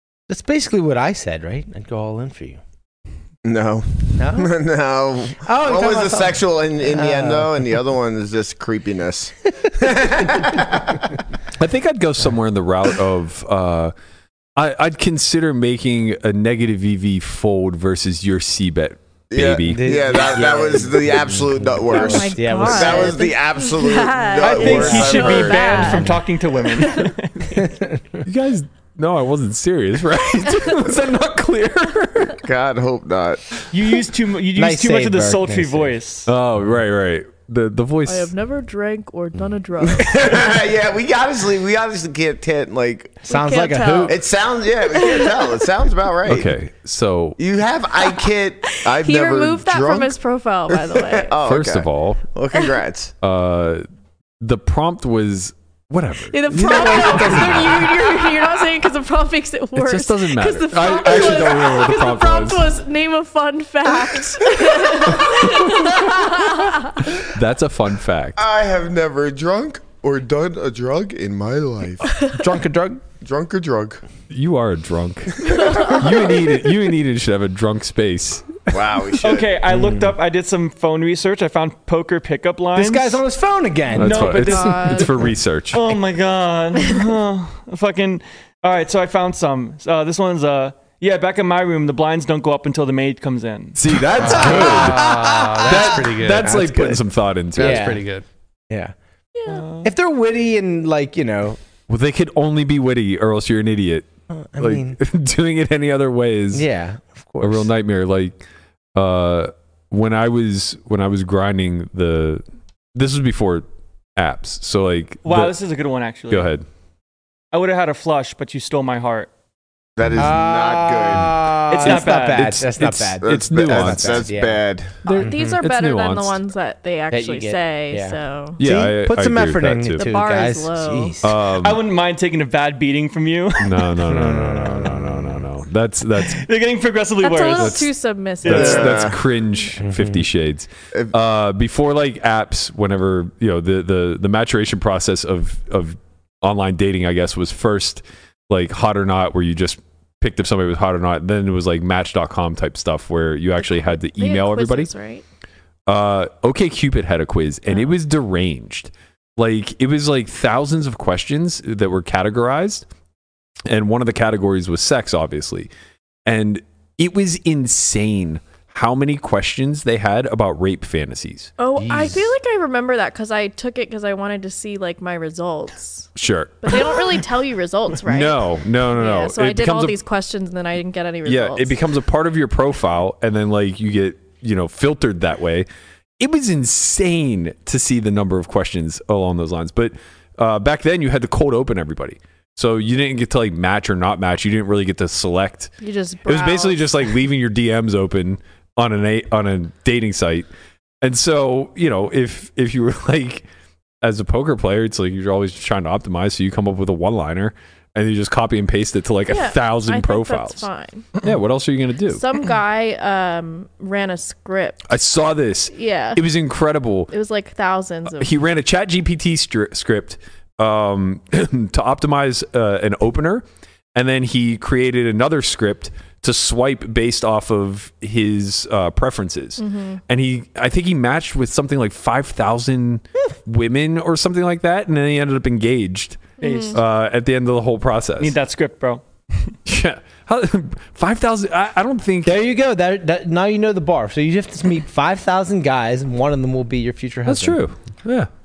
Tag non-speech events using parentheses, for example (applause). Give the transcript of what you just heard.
That's basically what I said, right? I'd go all in for you. No. No. (laughs) no. Oh, you're one talking Oh, was about the Oh. something- sexual in, innuendo, and the other one is just (laughs) creepiness. I think I'd go somewhere in the route of uh, I, I'd consider making a negative EV fold versus your CBET baby. Yeah, yeah that, that was the (laughs) absolute nut worst. Oh my Yeah, it was- God. that was the absolute Bad. nut I think worst he I've should be heard. banned from talking to women. You guys know I wasn't serious, (laughs) right? was that not clear? God, hope (laughs) not. you use too mu- you use Nice too much save, of the Burke. sultry Nice save. voice. oh, right, right. The the voice. I have never drank or done a drug. yeah, we honestly, we honestly can't tent like. (laughs) Sounds like can't a tell. hoop. It sounds, yeah, we can't tell. It sounds about right. okay, so You have, I (laughs) can't. (laughs) I've he never removed that drunk. from his profile, by the (laughs) way. Oh, first okay. of all, well, congrats. uh, the prompt was whatever. Yeah, the prompt because (laughs) you're, you're, you're not saying because the prompt makes it worse. just doesn't matter. 'Cause The I- I prompt actually was, don't remember what the 'cause prompt was. was. name a fun (laughs) fact. That's a fun (laughs) fact. I have never drunk or done a drug in my life. Drunk a drug? drunk or drug. You are a drunk. you and Eden, you and Eden should have a drunk space. Wow, we should. Okay, I looked up. I did some phone research. I found poker pickup lines. This guy's on his phone again. That's No, fun. but it's, this- it's for research. Oh my god. (laughs) Oh, fucking. All right, so I found some. Uh, this one's uh yeah, back in my room, the blinds don't go up until the maid comes (laughs) in. See, that's good. Ah, Ah, that's pretty good. That's like putting some thought into Yeah. it. that's pretty good. Yeah. Uh, If they're witty and like you know, Well, they could only be witty, or else you're an idiot. Uh, I like mean, (laughs) doing it any other way is yeah, of course. a real nightmare. Like uh, when I was when I was grinding the this was before apps, so like Wow, the- this is a good one actually. go ahead. I would have had a flush, but you stole my heart. That is not Ah, It's that's not bad. That's, not it's- bad. good. That's It's ba- nuanced. That's, that's Yeah. bad. Um, These are It's better than the nuanced. ones that they Mm-hmm. you actually get. say. Yeah. So Yeah, See? I- put I some agree with effort that in too. it too, bar guys. is low. Jeez. Um, I wouldn't mind taking a bad beating from you. (laughs) no, no, no, no, no, no, no, no, no. That's that's They're getting progressively that's a worse. little too submissive. that's Yeah. that's cringe. Fifty Shades. Uh, before like apps, whenever you know the the the maturation process of of online dating, I guess, was first like hot or not, where you just picked if somebody was hot or not. Then it was like Match.com type stuff where you actually had to They had email everybody. quizzes, right? Uh, OK Cupid had a quiz, and it was deranged. Like it was like thousands of questions that were categorized, and one of the categories was sex, obviously, and it was insane how many questions they had about rape fantasies. Oh, I Jeez. feel like I remember that because I took it because I wanted to see like my results. Sure. But they don't really tell you results, right? (laughs) No, no, no, no. Yeah, so I did becomes all a- these questions and then I didn't get any Yeah, results. it becomes a part of your profile, and then like you get you know filtered that way. It was insane to see the number of questions along those lines. But uh, back then, you had to cold open everybody, so you didn't get to like match or not match. You didn't really get to select. you just It was basically browse. just like leaving your DMs open on an a- on a dating site. And so, you know, if if you were (laughs) like as a poker player, it's like you're always trying to optimize, so you come up with a one-liner and you just copy and paste it to like Yeah, a thousand I think profiles. That's fine. Yeah, what else are you going to do? (clears throat) Some guy um, ran a script. I saw this. Yeah. It was incredible. It was like thousands (laughs) of. He ran a chat GPT stri- script um, (clears throat) to optimize uh, an opener, and then he created another script to swipe based off of his uh, preferences. And he, I think he matched with something like 5,000 women or something like that, and then he ended up engaged Based. uh, at the end of the whole process. Need that script, bro. Yeah. (laughs) How- (laughs) 5,000, I, I don't think. There you go. That, that now you know the bar. So you have to meet five thousand guys, and one of them will be your future That's husband. true. Yeah.